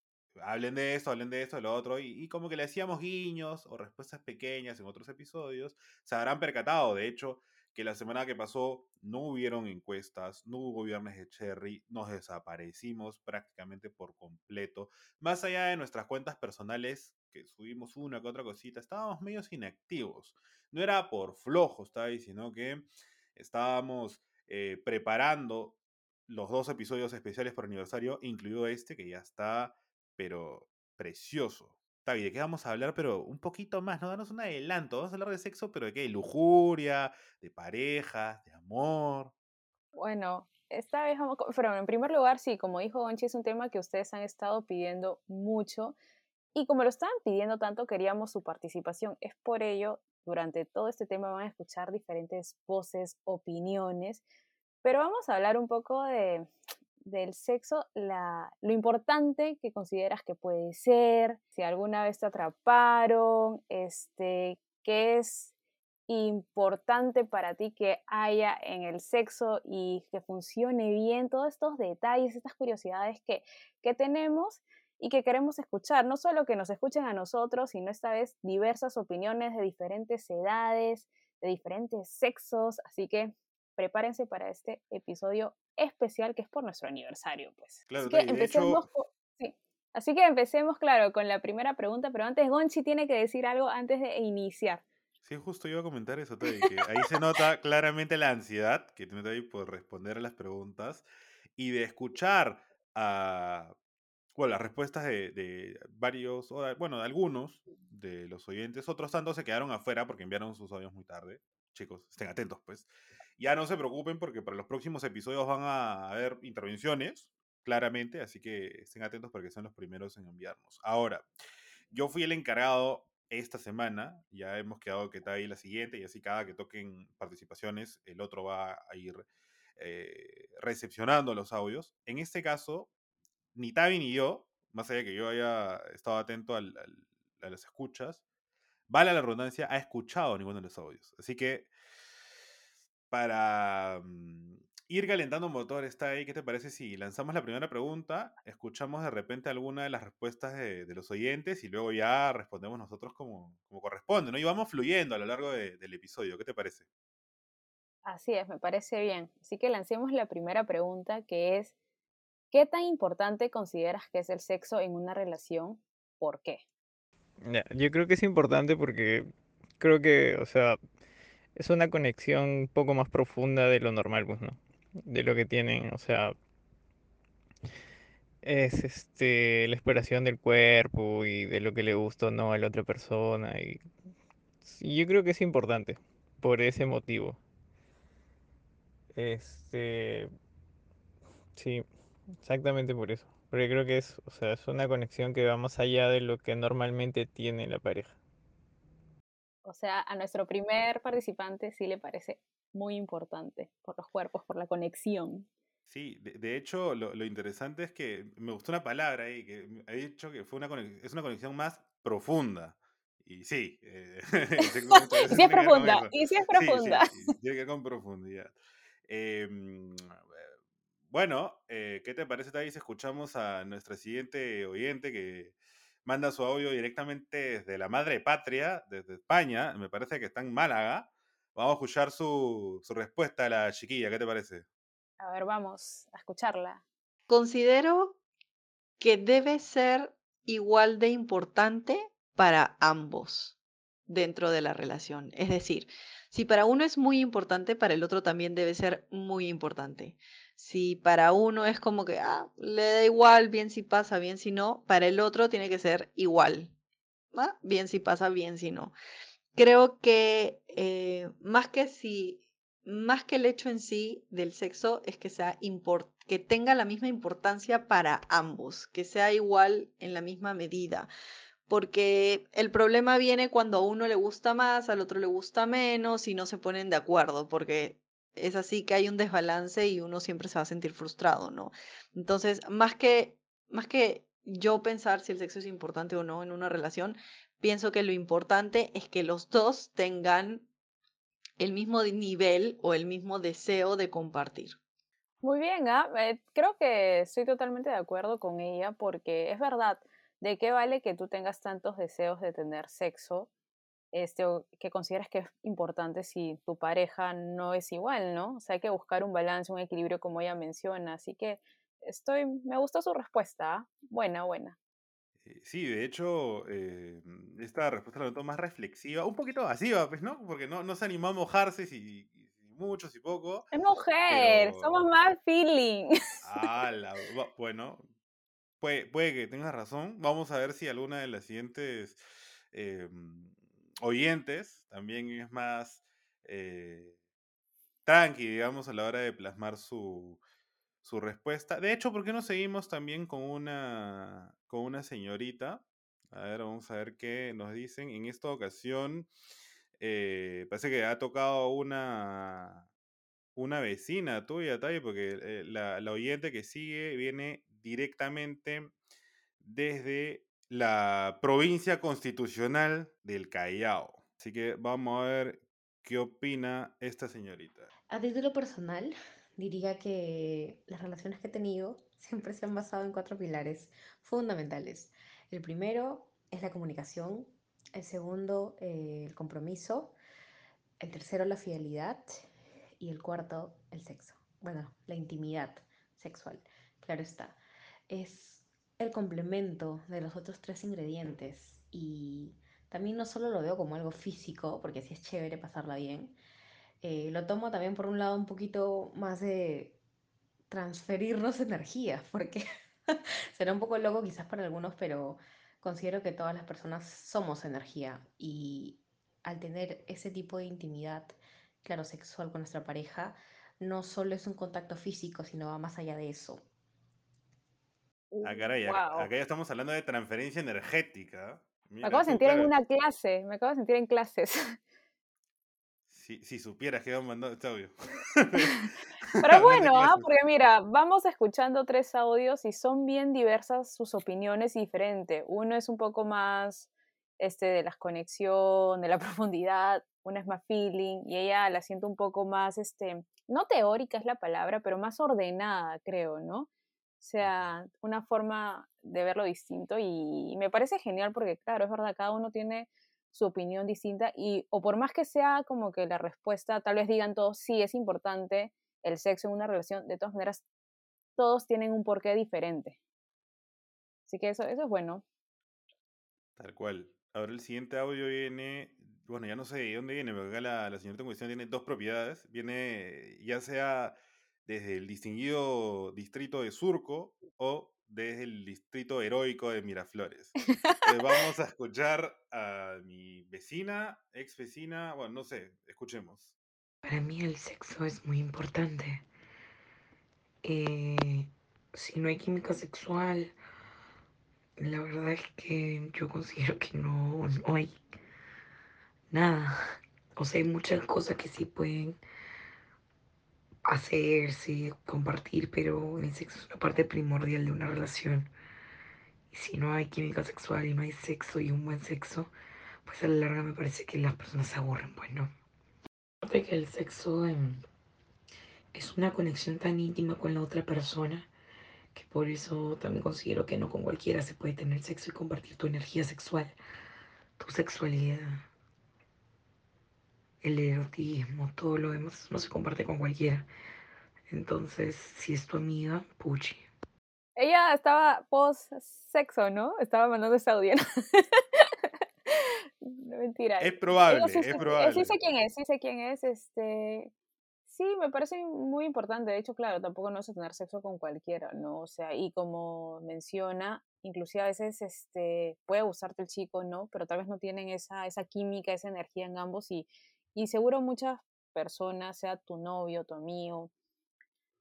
hablen de esto, hablen de esto, de lo otro, y, como que le hacíamos guiños o respuestas pequeñas en otros episodios, se habrán percatado, de hecho, que la semana que pasó no hubieron encuestas, no hubo viernes de Cherry, nos desaparecimos prácticamente por completo. Más allá de nuestras cuentas personales, que subimos una que otra cosita, estábamos medio inactivos. No era por flojos, sino que estábamos eh, preparando los dos episodios especiales por aniversario, incluido este, que ya está pero precioso. Tavi, ¿de qué vamos a hablar? Pero un poquito más, ¿no? Danos un adelanto. Vamos a hablar de sexo, pero ¿de qué? De lujuria, de parejas, de amor. Bueno, esta vez vamos, pero en primer lugar, sí, como dijo Gonchi, es un tema que ustedes han estado pidiendo mucho. Y como lo estaban pidiendo tanto, queríamos su participación. Es por ello, durante todo este tema van a escuchar diferentes voces, opiniones, pero vamos a hablar un poco de, del sexo, la, lo importante que consideras que puede ser, si alguna vez te atraparon, este, qué es importante para ti que haya en el sexo y que funcione bien, todos estos detalles, estas curiosidades que, que tenemos y que queremos escuchar, no solo que nos escuchen a nosotros, sino esta vez diversas opiniones de diferentes edades, de diferentes sexos, así que prepárense para este episodio especial que es por nuestro aniversario, pues. Claro, Así que empecemos, sí. Así que empecemos, claro, con la primera pregunta, pero antes Gonchi tiene que decir algo antes de iniciar. Sí, justo iba a comentar eso, Teddy, que ahí se nota claramente la ansiedad que tiene Teddy por responder a las preguntas y de escuchar a, bueno, las respuestas de, de varios, bueno, de algunos de los oyentes, otros tantos se quedaron afuera porque enviaron sus audios muy tarde. Chicos, estén atentos, pues. Ya no se preocupen porque para los próximos episodios van a haber intervenciones, claramente, así que estén atentos porque son los primeros en enviarnos. Ahora, yo fui el encargado esta semana, ya hemos quedado que está ahí la siguiente y así cada que toquen participaciones, el otro va a ir eh, recepcionando los audios. En este caso, ni Tavi ni yo, más allá que yo haya estado atento a las escuchas, vale la redundancia, ha escuchado ninguno de los audios. Así que para mm, ir calentando motor está ahí, ¿qué te parece si lanzamos la primera pregunta, escuchamos de repente alguna de las respuestas de, los oyentes y luego ya respondemos nosotros como, como corresponde, ¿no? Y vamos fluyendo a lo largo del episodio, ¿qué te parece? Así es, me parece bien. Así que lancemos la primera pregunta que es, ¿qué tan importante consideras que es el sexo en una relación? ¿Por qué? Yo creo que es importante porque creo que, o sea, es una conexión un poco más profunda de lo normal, pues, ¿no? De lo que tienen, o sea, es este, la exploración del cuerpo y de lo que le gusta o no a la otra persona. Y, y yo creo que es importante por ese motivo. Este, sí, exactamente por eso. Porque creo que es, o sea, es una conexión que va más allá de lo que normalmente tiene la pareja. O sea, a nuestro primer participante sí le parece muy importante por los cuerpos, por la conexión. Sí, de, hecho, lo, interesante es que me gustó una palabra ahí, que ha dicho que fue una es una conexión más profunda. Y sí, eh, y si es profunda, y si es profunda. tiene que ver con profundidad. Em, bueno, eh, ¿qué te parece, Thais? Escuchamos a nuestra siguiente oyente que manda su audio directamente desde la madre patria, desde España. Me parece que está en Málaga. Vamos a escuchar su, su respuesta a la chiquilla. ¿Qué te parece? A ver, vamos a escucharla. Considero que debe ser igual de importante para ambos dentro de la relación. Es decir, si para uno es muy importante, para el otro también debe ser muy importante. Si para uno es como que, ah, le da igual, bien si pasa, bien si no, para el otro tiene que ser igual. ¿ah? Bien si pasa, bien si no. Creo que eh, más que si más que el hecho en sí del sexo, es que, sea que tenga la misma importancia para ambos, que sea igual en la misma medida. Porque el problema viene cuando a uno le gusta más, al otro le gusta menos y no se ponen de acuerdo, porque es así que hay un desbalance y uno siempre se va a sentir frustrado, ¿no? Entonces, más que, más que yo pensar si el sexo es importante o no en una relación, pienso que lo importante es que los dos tengan el mismo nivel o el mismo deseo de compartir. Muy bien, ¿ah? Eh, creo que estoy totalmente de acuerdo con ella porque es verdad, ¿de qué vale que tú tengas tantos deseos de tener sexo este, que consideras que es importante si tu pareja no es igual, ¿no? O sea, hay que buscar un balance, un equilibrio como ella menciona. Así que estoy, me gustó su respuesta. ¿ah? Buena, buena. Eh, sí, de hecho, eh, esta respuesta la noto más reflexiva, un poquito evasiva, pues, ¿no? Porque no, no se animó a mojarse si, mucho, si poco. Es mujer, somos más feeling. Ah, bueno, puede, puede, que tengas razón. Vamos a ver si alguna de las siguientes em, oyentes también es más eh, tranqui, digamos, a la hora de plasmar su, su respuesta. De hecho, ¿por qué no seguimos también con una, con una señorita? A ver, vamos a ver qué nos dicen. En esta ocasión, eh, parece que ha tocado una, una vecina tuya, Tai, porque eh, la, la, oyente que sigue viene directamente desde la provincia constitucional del Callao. Así que vamos a ver qué opina esta señorita. A título personal, diría que las relaciones que he tenido siempre se han basado en cuatro pilares fundamentales. El primero es la comunicación, el segundo eh, el compromiso, el tercero la fidelidad y el cuarto el sexo. Bueno, la intimidad sexual, claro está. Es el complemento de los otros tres ingredientes y también no solo lo veo como algo físico, porque sí es chévere pasarla bien, eh, lo tomo también por un lado un poquito más de transferirnos energía, porque será un poco loco quizás para algunos, pero considero que todas las personas somos energía y al tener ese tipo de intimidad, claro, sexual con nuestra pareja, no solo es un contacto físico, sino va más allá de eso. Ah, caray, acá, ya estamos hablando de transferencia energética. me acabo de sentir en una clase, me acabo de sentir en clases. Si, supieras que vamos mandando este audio. Pero bueno, ¿ah? porque mira, vamos escuchando tres audios y son bien diversas sus opiniones y diferentes. Uno es un poco más este, de las conexiones, de la profundidad, una es más feeling y ella la siento un poco más, este, no teórica es la palabra, pero más ordenada, creo, ¿no? O sea, una forma de verlo distinto y me parece genial porque, claro, es verdad, cada uno tiene su opinión distinta y o por más que sea como que la respuesta, tal vez digan todos, sí, es importante el sexo en una relación, de todas maneras, todos tienen un porqué diferente. Así que eso, eso es bueno. Tal cual. Ahora el siguiente audio viene, bueno, ya no sé de dónde viene, pero acá la, la señorita en cuestión tiene dos propiedades. Viene ya sea desde el distinguido distrito de Surco o desde el distrito heroico de Miraflores. Entonces vamos a escuchar a mi vecina, ex vecina, bueno, no sé, escuchemos. Para mí el sexo es muy importante. Eh, si no hay química sexual, la verdad es que yo considero que no, no hay nada. O sea, hay muchas cosas que sí pueden hacerse, compartir, pero el sexo es una parte primordial de una relación. Y si no hay química sexual y no hay sexo y un buen sexo, pues a la larga me parece que las personas se aburren, pues no. Aparte que el sexo em, es una conexión tan íntima con la otra persona que por eso también considero que no con cualquiera se puede tener sexo y compartir tu energía sexual, tu sexualidad, el erotismo, todo lo demás no se comparte con cualquiera. Entonces, si es tu amiga, puchi. Ella estaba post sexo, ¿no? Estaba mandando ese audio. no, mentira. Es probable, sí es probable. Sí sé quién es, sí sé quién es. Este, sí, me parece muy importante. De hecho, claro, tampoco no es tener sexo con cualquiera, ¿no? O sea, y como menciona, inclusive a veces este, puede gustarte el chico, ¿no? Pero tal vez no tienen esa, esa química, esa energía en ambos y, y seguro muchas personas, sea tu novio, tu amigo,